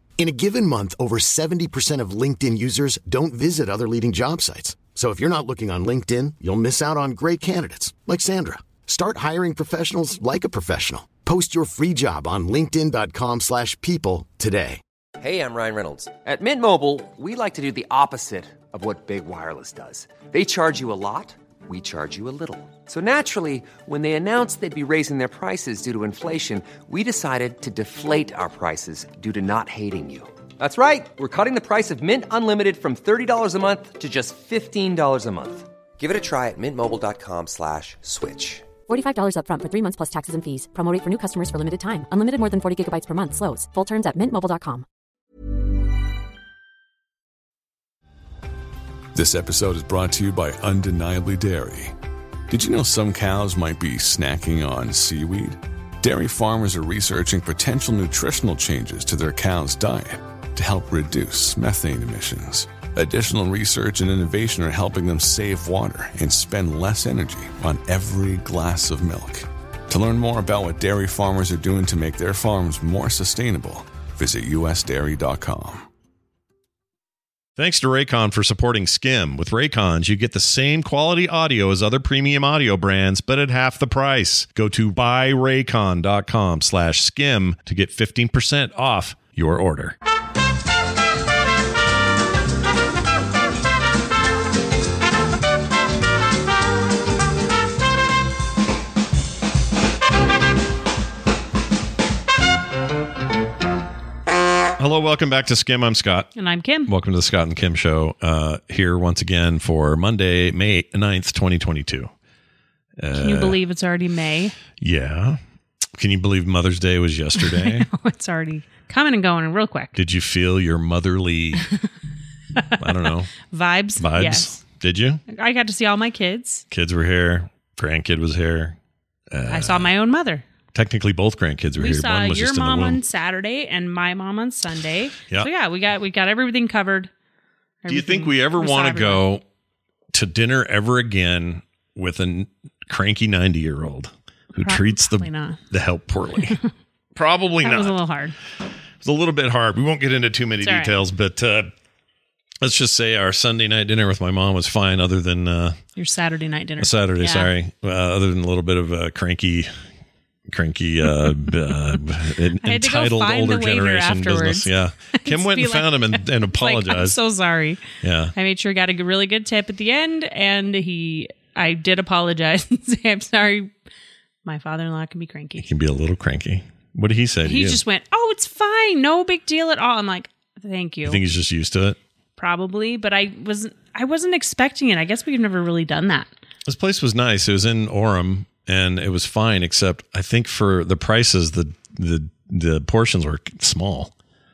In a given month, over 70% of LinkedIn users don't visit other leading job sites. So if you're not looking on LinkedIn, you'll miss out on great candidates like Sandra. Start hiring professionals like a professional. Post your free job on linkedin.com/people slash people today. Hey, I'm Ryan Reynolds. At Mint Mobile, we like to do the opposite of what Big Wireless does. They charge you a lot, we charge you a little. So naturally, when they announced they'd be raising their prices due to inflation, we decided to deflate our prices due to not hating you. That's right. We're cutting the price of Mint Unlimited from $30 a month to just $15 a month. Give it a try at mintmobile.com slash switch. $45 upfront for three months plus taxes and fees. Promo rate for new customers for limited time. Unlimited more than 40 gigabytes per month. Slows. Full terms at mintmobile.com. This episode is brought to you by Undeniably Dairy. Did you know some cows might be snacking on seaweed? Dairy farmers are researching potential nutritional changes to their cows' diet to help reduce methane emissions. Additional research and innovation are helping them save water and spend less energy on every glass of milk. To learn more about what dairy farmers are doing to make their farms more sustainable, visit usdairy.com. Thanks to Raycon for supporting Skim. With Raycons, you get the same quality audio as other premium audio brands, but at half the price. Go to buyraycon.com slash skim to get 15% off your order. Hello, welcome back to Skim. I'm Scott. And I'm Kim. Welcome to the Scott and Kim Show. Uh, here once again for Monday, May 9th, 2022. Can Uh. you believe it's already May? Yeah. Can you believe Mother's Day was yesterday? Oh, it's already coming and going real quick. Did you feel your motherly, I don't know, Vibes? vibes? Yes. Did you? I got to see all my kids. Kids were here. Grandkid was here. I saw my own mother. Technically, both grandkids were We here. saw One was your just in the mom womb. on Saturday and my mom on Sunday. Yeah. So yeah, we got we got everything covered. Do you think Everything- we ever saw want to everyone. go to dinner ever again with a n- cranky 90 year old who Pro- treats the, probably not. the help poorly? probably That not. was a little hard. It's a little bit hard. We won't get into too many It's all right. details, but uh, let's just say our Sunday night dinner with my mom was fine, other than uh, Your Saturday night dinner. Saturday. Yeah. Sorry, uh, other than a little bit of a cranky, cranky, uh, b- uh, en- I had to go entitled find older the waiter generation afterwards. business. Yeah, Kim Just went be and like- found him and, and Like, I'm apologized. so sorry. yeah, I made sure I got a g- really good tip at the end, and he, I did apologize. and say, I'm sorry. My father-in-law can be he cranky. can be a little cranky. What did he say to He you? just went, "Oh, it's fine, no big deal at all." I'm like, "Thank you." you think he's just used to it? Probably, but I wasn't. I wasn't expecting it. I guess we've never really done that. This place was nice. It was in Orem, and it was fine, except I think for the prices, the the the portions were small.